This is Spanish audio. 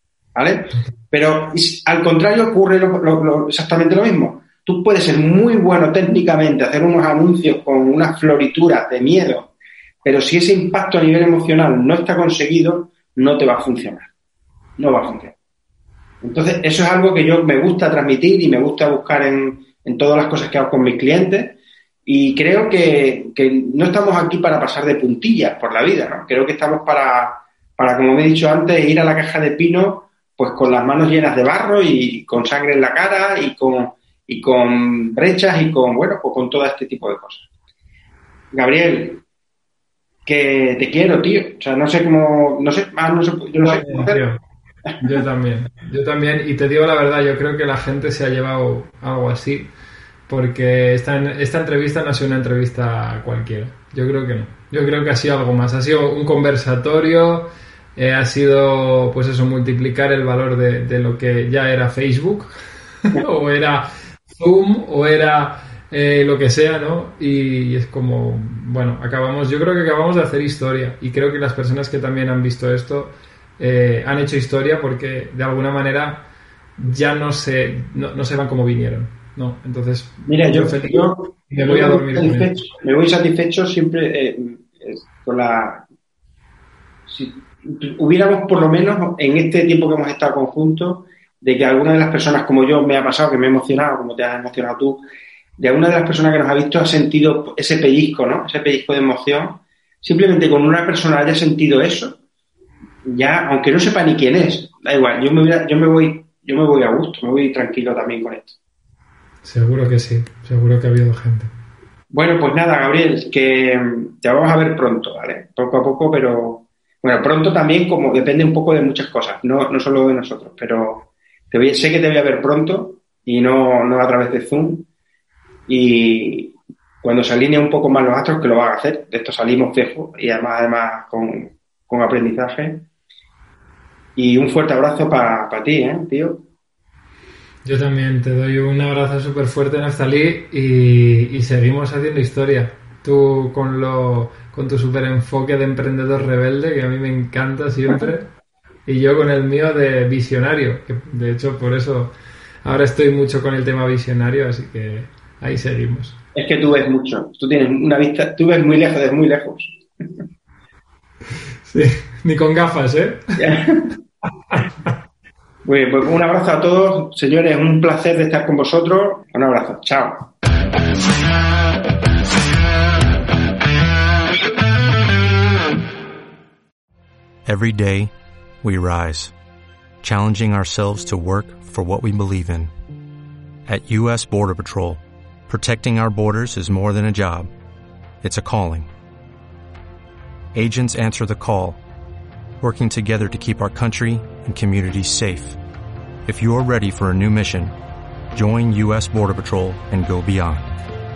¿Vale? Pero al contrario ocurre exactamente lo mismo. Tú puedes ser muy bueno técnicamente, hacer unos anuncios con unas florituras de miedo, pero si ese impacto a nivel emocional no está conseguido, no te va a funcionar no va a funcionar. Entonces, eso es algo que yo me gusta transmitir y me gusta buscar en, todas las cosas que hago con mis clientes. Y creo que, no estamos aquí para pasar de puntillas por la vida, ¿no? Creo que estamos para, para, como me he dicho antes, ir a la caja de pino pues con las manos llenas de barro y con sangre en la cara y con, y con brechas y con, bueno, pues con todo este tipo de cosas. Gabriel, que te quiero, tío. O sea, no sé cómo, no sé, no sé, yo no sé cómo. Yo también, yo también. Y te digo la verdad, yo creo que la gente se ha llevado algo así, porque esta, esta entrevista no ha sido una entrevista cualquiera. Yo creo que no. Yo creo que ha sido algo más. Ha sido un conversatorio, eh, ha sido, pues eso, multiplicar el valor de, lo que ya era Facebook, o era Zoom, o era eh, lo que sea, ¿no? Y es como, bueno, acabamos, yo creo que acabamos de hacer historia. Y creo que las personas que también han visto esto eh, han hecho historia porque de alguna manera ya no se, no, se van como vinieron. ¿No? Entonces, mira, yo, me voy a dormir. me voy satisfecho siempre eh, con la. Si hubiéramos por lo menos en este tiempo que hemos estado conjuntos, de que alguna de las personas como yo me ha pasado, que me he emocionado, como te has emocionado tú, de alguna de las personas que nos ha visto ha sentido ese pellizco, ¿no? Ese pellizco de emoción. Simplemente con una persona haya sentido eso, ya, aunque no sepa ni quién es, da igual, yo me, yo me voy, yo me voy a gusto, me voy tranquilo también con esto. Seguro que sí, seguro que ha habido gente. Bueno, pues nada, Gabriel, que te vamos a ver pronto, ¿vale? Poco a poco, pero bueno, pronto también como depende un poco de muchas cosas, no, no solo de nosotros, pero te sé que te voy a ver pronto y no, no a través de Zoom. Y cuando se alineen un poco más los astros, que lo van a hacer, de esto salimos fijos y además, además con, con aprendizaje, y un fuerte abrazo para ti, ¿eh, tío? Yo también te doy un abrazo súper fuerte, Neftalí, y, y seguimos haciendo historia. Tú con, lo, con tu súper enfoque de emprendedor rebelde, que a mí me encanta siempre, y yo con el mío de visionario, que de hecho por eso ahora estoy mucho con el tema visionario, así que ahí seguimos. Es que tú ves mucho, tú tienes una vista, tú ves muy lejos, ves muy lejos. Sí, ni con gafas, ¿eh? pues un abrazo a todos, señores, un placer de estar con vosotros. Un abrazo, chao. Every day, we rise, challenging ourselves to work for what we believe in. At U.S. Border Patrol, protecting our borders is more than a job, it's a calling. Agents answer the call working together to keep our country and communities safe. If you're ready for a new mission, join U.S. Border Patrol and go beyond.